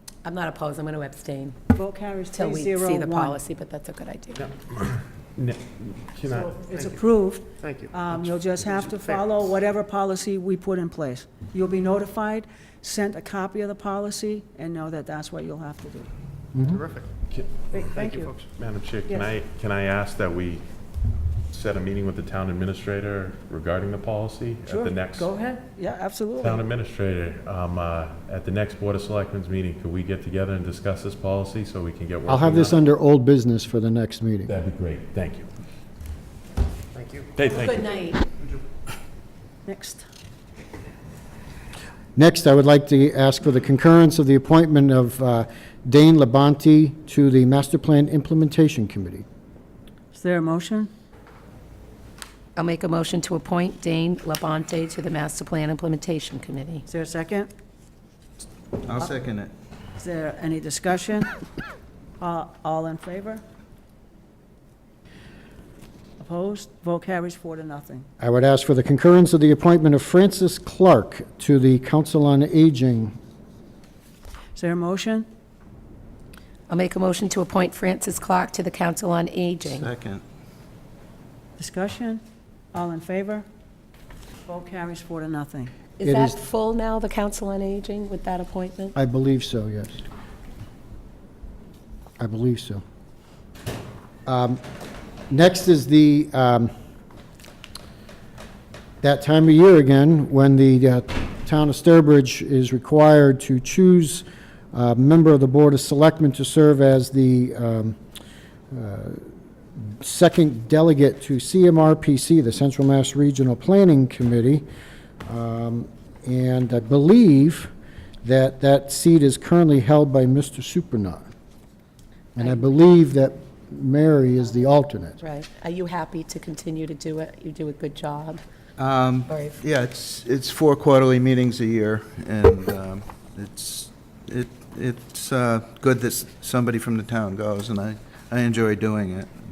I'm not opposed, I'm going to abstain Vote carries till three we see zero the one. policy, but that's a good idea. Ne- Can I- It's approved, Thank you. Um, You'll just have to It's fair. follow whatever policy we put in place. You'll be notified, sent a copy of the policy, and know that that's what you'll have to do. Terrific. can- Thank you, you. folks. Madam Chair, can Yes. I, can I ask that we set a meeting with the town administrator regarding the policy? At Sure, the next, Go ahead, yeah, town absolutely. administrator, um, uh, at the next Board of Selectmen's meeting, could we get together and discuss this policy so we can get working I'll have this on it? under old business for the next meeting. That'd be great, thank you. Thank you. Hey, thank you. Good night. Next. Next, I would like to ask for the concurrence of the appointment of uh, Dane Labonte to the Master Plan Implementation Committee. Is there a motion? I'll make a motion to appoint Dane Labonte to the Master Plan Implementation Committee. Is there a second? I'll second it. Is there any discussion? Uh, All in favor? Opposed? Vote carries four to nothing. I would ask for the concurrence of the appointment of Francis Clark to the Council on Aging. Is there a motion? I'll make a motion to appoint Francis Clark to the Council on Aging. Second. Discussion? All in favor? Vote carries four to nothing. Is It that is- full now, the Council on Aging, with that appointment? I believe so, yes. I believe so. Um, Next is the, um, that time of year again, when the uh, town of Sturbridge is required to choose a member of the Board of Selectmen to serve as the um, second delegate to CMRPC, the Central Mass Regional Planning Committee. Um, And I believe that that seat is currently held by Mr. Supranat. And I believe that Mary is the alternate. Right. Are you happy to continue to do it? You do a good job. Um, Sorry. yeah, it's, it's four quarterly meetings a year, and, um, it's, it, it's, uh, good that s- somebody from the town goes, and I, I enjoy doing it.